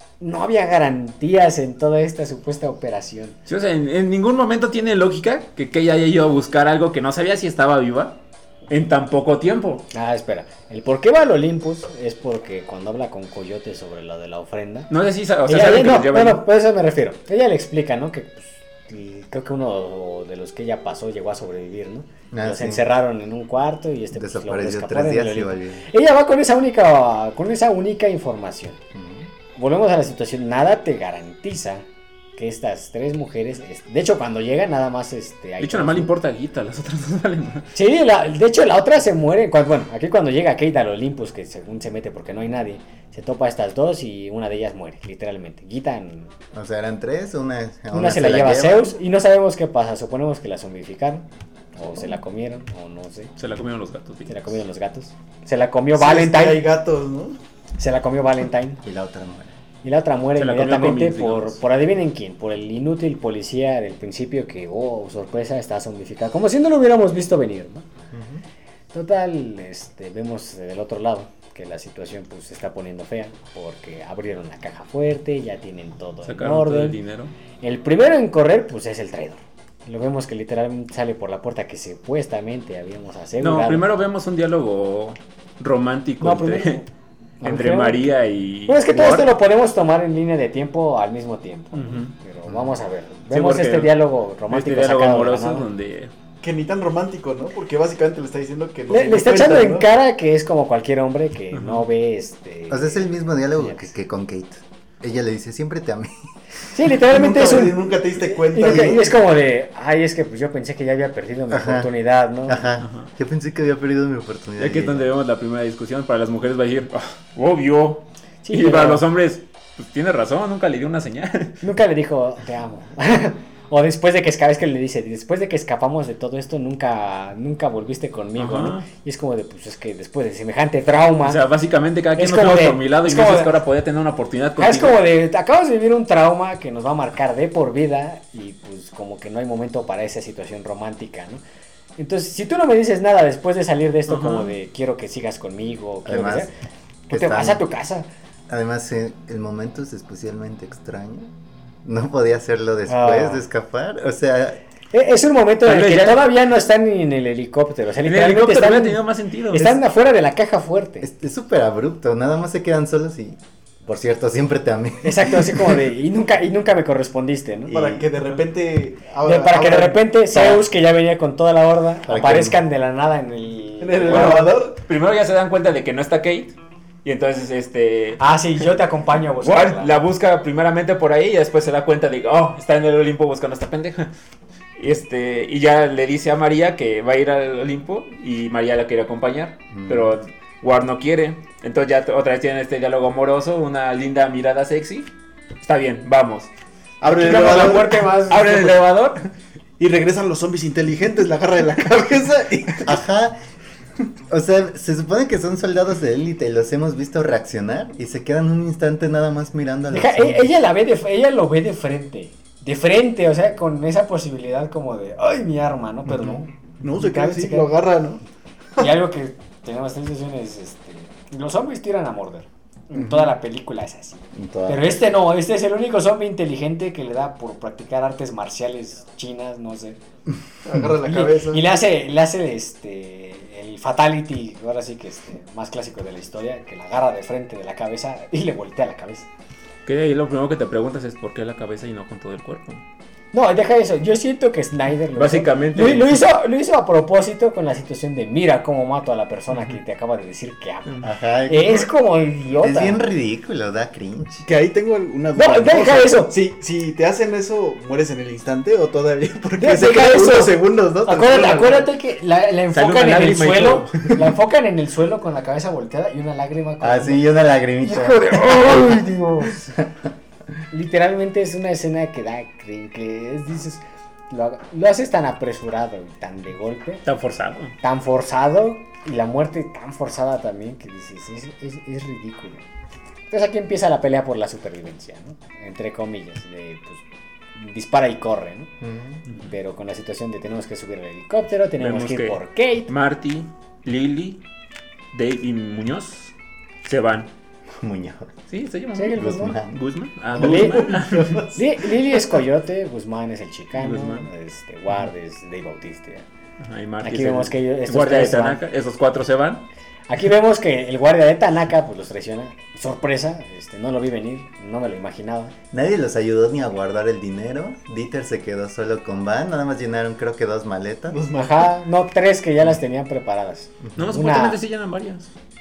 No había garantías en toda esta supuesta operación. Sí, o sea, en, en ningún momento tiene lógica que Kay haya ido a buscar algo que no sabía si estaba viva en tan poco tiempo. Ah, espera. El por qué va al Olympus es porque cuando habla con Coyote sobre lo de la ofrenda, No sé si sa- o sea, Ella- sabe ella- que los eh, no, lleva no, ahí. no, por eso me refiero. Ella le explica, ¿no? Que pues, y creo que uno de los que ella pasó llegó a sobrevivir, ¿no? Ah, los sí. encerraron en un cuarto y este pues, logró Desapareció escapar tres en días el y Olimpo. volvió. Ella va con esa única con esa única información. Ujú. Volvemos a la situación, nada te garantiza que estas tres mujeres, es- de hecho cuando llegan nada más este hay De hecho, nada más le importa a Guita, las otras no valen más. Sí, la- de hecho la otra se muere. cuan- bueno, aquí cuando llega Kate al Olympus, que según se mete porque no hay nadie, se topa a estas dos y una de ellas muere, literalmente. Gitan O sea, eran tres, una, a Una, se la lleva Zeus y no sabemos qué pasa. Suponemos que la zombificaron. O se la comieron. O no sé. Se la comieron los gatos. Se la comieron los gatos. Se la comió Sí, es que hay Valentine. gatos, ¿no? Se la comió Valentine. Y la otra muere. Y la otra muere Se la comió inmediatamente Goblin, por, digamos. por adivinen quién. Por el inútil policía del principio que, oh, sorpresa, está zombificada. Como si no lo hubiéramos visto venir, ¿no? Total, este, vemos del otro lado que la situación pues se está poniendo fea porque abrieron la caja fuerte, ya tienen todo en Sacaron orden. todo el dinero. El primero en correr, pues es el traidor. Lo vemos que literalmente sale por la puerta que supuestamente habíamos asegurado. No, primero vemos un diálogo romántico No, entre, primero- no, entre primero- María y. Bueno, es que todo Ward. esto lo podemos tomar en línea de tiempo al mismo tiempo. Ujú. Pero vamos a ver. Vemos porque este diálogo Este romántico. diálogo sacado de la amoroso nada. donde. Que ni tan romántico, ¿no? Porque básicamente le está diciendo que... no Le, se Pues, le está cuenta, echando en ¿no? cara que es como cualquier hombre que Ujú. no ve este. O sea, es el mismo diálogo Yes. que, que con Kate. Ella le dice, siempre te amé. Sí, literalmente es nunca, un. Nunca te diste Y, cuenta. nunca- y ¿no? es como de. Ay, es que pues yo pensé que ya había perdido mi Ajá. oportunidad, ¿no? Ajá. Yo pensé que había perdido mi oportunidad. Ya que Y- es donde vemos la primera discusión, para las mujeres va a decir, "Ah, obvio. Sí, y pero- para los hombres, pues tiene razón, nunca le dio una señal. Nunca le dijo, te amo. o después de que escapes que le dice, después de que escapamos de todo esto, nunca, nunca volviste conmigo, Ajá. ¿no? Y es como de, pues es que después de semejante trauma. O sea, básicamente cada quien Ah. Es nos como fuimos de- por mi lado y es me como dices de- que ahora podía tener una oportunidad Ah, es contigo. como de, te acabas de vivir un trauma que nos va a marcar de por vida y pues como que no hay momento para esa situación romántica, ¿no? Entonces, si tú no me dices nada después de salir de esto, Ajá. como de quiero que sigas conmigo, quiero que Además, sea, tú que te vas están- a tu casa. Además, eh, el momento es especialmente extraño. No podía hacerlo después Ah. de escapar. O sea, E- Es un momento en Tal el que vez ya- todavía no están ni en el helicóptero. O sea, En el literalmente helicóptero están, hubiera tenido más sentido. están afuera de la caja fuerte. es es súper abrupto. Nada más se quedan solos y, por cierto, siempre te amé. Exacto, así como de, y nunca, y nunca me correspondiste, ¿no? Y- Para que de repente... De- ahora- para que de ahora- repente Zeus, que ya venía con toda la horda, Para que- aparezcan de la nada en el... En el Bueno. elevador... Primero ya se dan cuenta de que no está Kate. Y entonces, este. Ah, sí, yo te acompaño a Ward buscarla. Pues la busca primeramente por ahí y después se da cuenta de que, oh, está en el Olimpo buscando a esta pendeja. Y Este, y ya le dice a María que va a ir al Olimpo y María la quiere acompañar, Mm. pero Ward no quiere. Entonces ya t- otra vez tienen este diálogo amoroso, una linda mirada sexy. Está bien, vamos. Abre el Chingamos la elevador. puerta más- Abren el elevador. Y regresan los zombies inteligentes, la agarra de la cabeza y... Ajá. O sea, se supone que son soldados de élite y los hemos visto reaccionar y se quedan un instante nada más mirando a los Deja- e- zombies. ella, la ve de, ella lo ve de frente. De frente, o sea, con esa posibilidad como de, ay, mi arma, ¿no? Pero no. No, se queda queda así, lo agarra, ¿no? Y algo que tenemos tres sesiones, este, Los zombies tiran a morder. En toda la película es así. En toda- Pero este no, este es el único zombie inteligente que le da por practicar artes marciales chinas, no sé. Agarra Y la le, cabeza. y le hace, le hace este el fatality, ahora sí que este, más clásico de la historia, que la agarra de frente de la cabeza y le voltea la cabeza. Que ahí lo primero que te preguntas es por qué la cabeza y no con todo el cuerpo. No, deja eso. Yo siento que Snyder lo Básicamente- hizo, lo, lo hizo, lo hizo a propósito con la situación de mira cómo mato a la persona que te acaba de decir que amo. Ajá. Es como idiota. Es bien ridículo, da cringe. Que ahí tengo una No, deja O sea, eso. Si, si te hacen eso, ¿mueres en el instante o todavía? Porque Deja se quedan eso. unos segundos, ¿no? Acuérdate, Te acuérdate que la, la Sale una enfocan en el lágrima y suelo, la enfocan en el suelo con la cabeza volteada y una lágrima. con- Ah, sí, y una lagrimita. Hijo de- ¡Ay, Dios! Literalmente es una escena que da cringe, que es- dices, lo, lo haces tan apresurado y tan de golpe, Está forzado. tan forzado y la muerte tan forzada también que dices, es, es- es ridículo. Entonces aquí empieza la pelea por la supervivencia, ¿no? Entre comillas, de pues, dispara y corre, ¿no? Ujú. Pero con la situación de tenemos que subir al helicóptero, tenemos Vemos que ir que- por Kate. Marty, Lily, Dave y Muñoz se van. Muñoz. Sí, se llaman Sí, el Guzmán. Guzmán. Guzmán. Ah, Li- Guzmán. Li- Lili es Coyote, Guzmán es el chicano, Guzmán. este, Ward es Dave Bautista. Ajá, y Marty Aquí es vemos el que ellos- estos guardia de tres van. Tanaka. Esos cuatro se van. Aquí vemos que el guardia de Tanaka pues los traiciona. Sorpresa, este, no lo vi venir, no me lo imaginaba. Nadie los ayudó ni a guardar el dinero. Dieter se quedó solo con Van. Nada más llenaron, creo que dos maletas. Ajá, no, tres que ya las tenían preparadas. No, Una- supuestamente sí llenan varias.